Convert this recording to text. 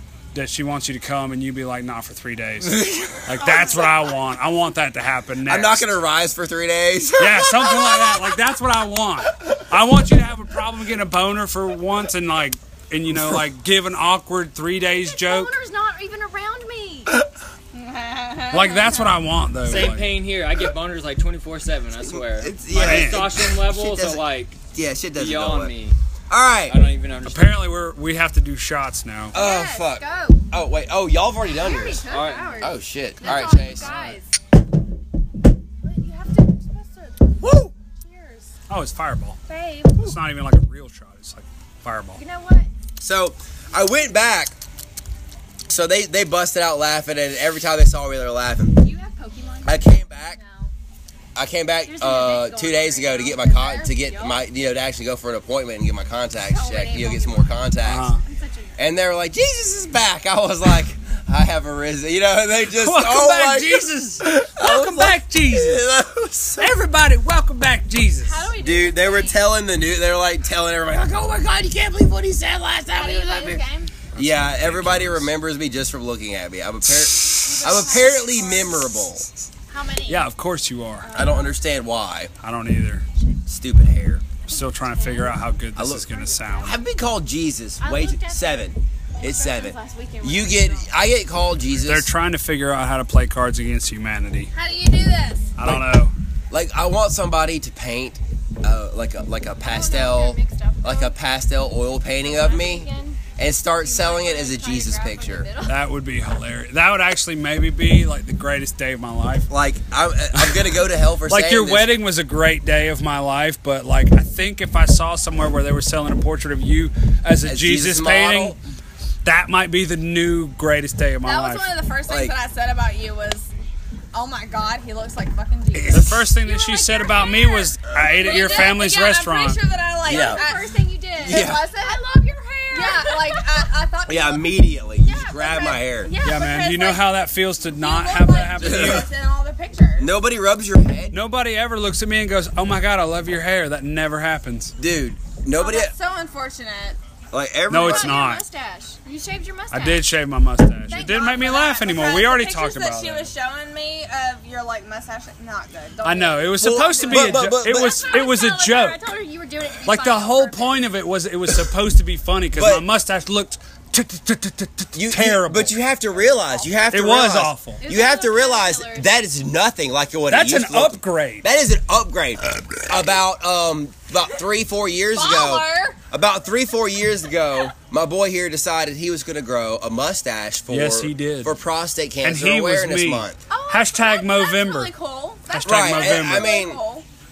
that she wants you to come, and you be like, "Not for three days." like, that's what I want. I want that to happen. Next. I'm not gonna rise for three days. Yeah, something like that. Like that's what I want. I want you to have a problem getting a boner for once and like and you know like give an awkward three days joke. Owner's not even around me. Like that's what I want though. Same like, pain here. I get boners like 24 7, I swear. It's- My yeah. testosterone levels are doesn't- like yeah, shit doesn't go beyond away. me. All right. I don't even understand. Apparently we're we have to do shots now. Oh yes, fuck. Go. Oh wait. Oh y'all have already done We already yours. took All right. ours. Oh shit. That's All right, on you Chase. Guys. Wait, you have to. you're supposed to- Woo. Oh, it's fireball. Babe, It's not even like a real shot. It's like fireball. you know what? So I went back. So they they busted out laughing, and every time they saw me, they were laughing. Do you have Pokemon? I came back. No. I came back There's no uh, event two going days on ago right to now. get my con- to get Yup. my you know to actually go for an appointment and get my contacts Oh, it checked. ain't You know, get some more Pokemon. contacts. Uh-huh. I'm such a nerd. And they were like, "Jesus is back." I was like, "I have arisen." You know, and they just Welcome oh back, my Jesus. I was Welcome back, Jesus. Jesus. Everybody, welcome back, Jesus. How do we do Dude, this they were game? telling the new. They were like telling everybody, like, "Oh my God, you can't believe what he said last time." How do when you he was play up this here." game? Yeah, everybody remembers me just from looking at me. I'm, appar- I'm apparently memorable. How many? Yeah, of course you are. I don't understand why. I don't either. Stupid hair. I'm still trying to figure out how good I this look- is going to sound. I've been called Jesus. I Wait, looked at- seven. It's seven. Last weekend when You I get. was I get called They're Jesus. trying to figure out how to play cards against humanity. How do you do this? I don't know. Like I want somebody to paint, uh, like a like a pastel, they're mixed up. like a pastel oil painting of me, Weekend, and start you selling might it as a wanna try to Jesus grab from the picture. middle. That would be hilarious. That would actually maybe be like the greatest day of my life. Like I'm, I'm gonna go to hell for Like saying your this. wedding was a great day of my life, but like I think if I saw somewhere where they were selling a portrait of you as a As Jesus, Jesus painting, model. that might be the new greatest day of my That life. was one of the first Like- things that I said about you was, "Oh my God, he looks like fucking Jesus." the first thing You that she were like, said "Your about me hair." was I ate at We your did- family's yeah, I'm restaurant. pretty sure that I like. Yeah. I- First thing you did. it Yeah. was it? I love your hair. Yeah, like I, I thought. Yeah, you looked- immediately. You just Yeah, grab because- my hair. Yeah, yeah, man. because, Do you know like, how that feels to not look have like that happen to you? Jesus in all the pictures. Nobody rubs your head, Nobody ever looks at me and goes, "Oh my God, I love your hair." That never happens. dude. Oh, Nobody that's so unfortunate. like every. No, it's What about your not. mustache? You shaved your mustache. I did shave my mustache. Thank it didn't God make me for laugh that, anymore. because We the already pictures talked about that she it. was showing me of your like mustache. Not good. Don't I do know it. it was Well, supposed to be. but- a but- jo- but- it but- was I it was a told her- I joke. told her you were doing it. to be Like funny the on whole purpose. point of it was it was supposed to be funny because my But- mustache looked t- t- t- t- t- t- You, terrible. but you have to realize you have to. It was realize- awful. It was You have a to little realize caterpillar. that is nothing like what that's it an used to look- upgrade. That is an upgrade. About um about three four years ago. Baller. Oh, About three four years ago, my boy here decided he was going to grow a mustache for Yes, he did. for prostate And cancer he was awareness me. month. Oh, Hashtag that's, that's Movember. really cool. That's Hashtag Right, really and I Movember. mean- cool.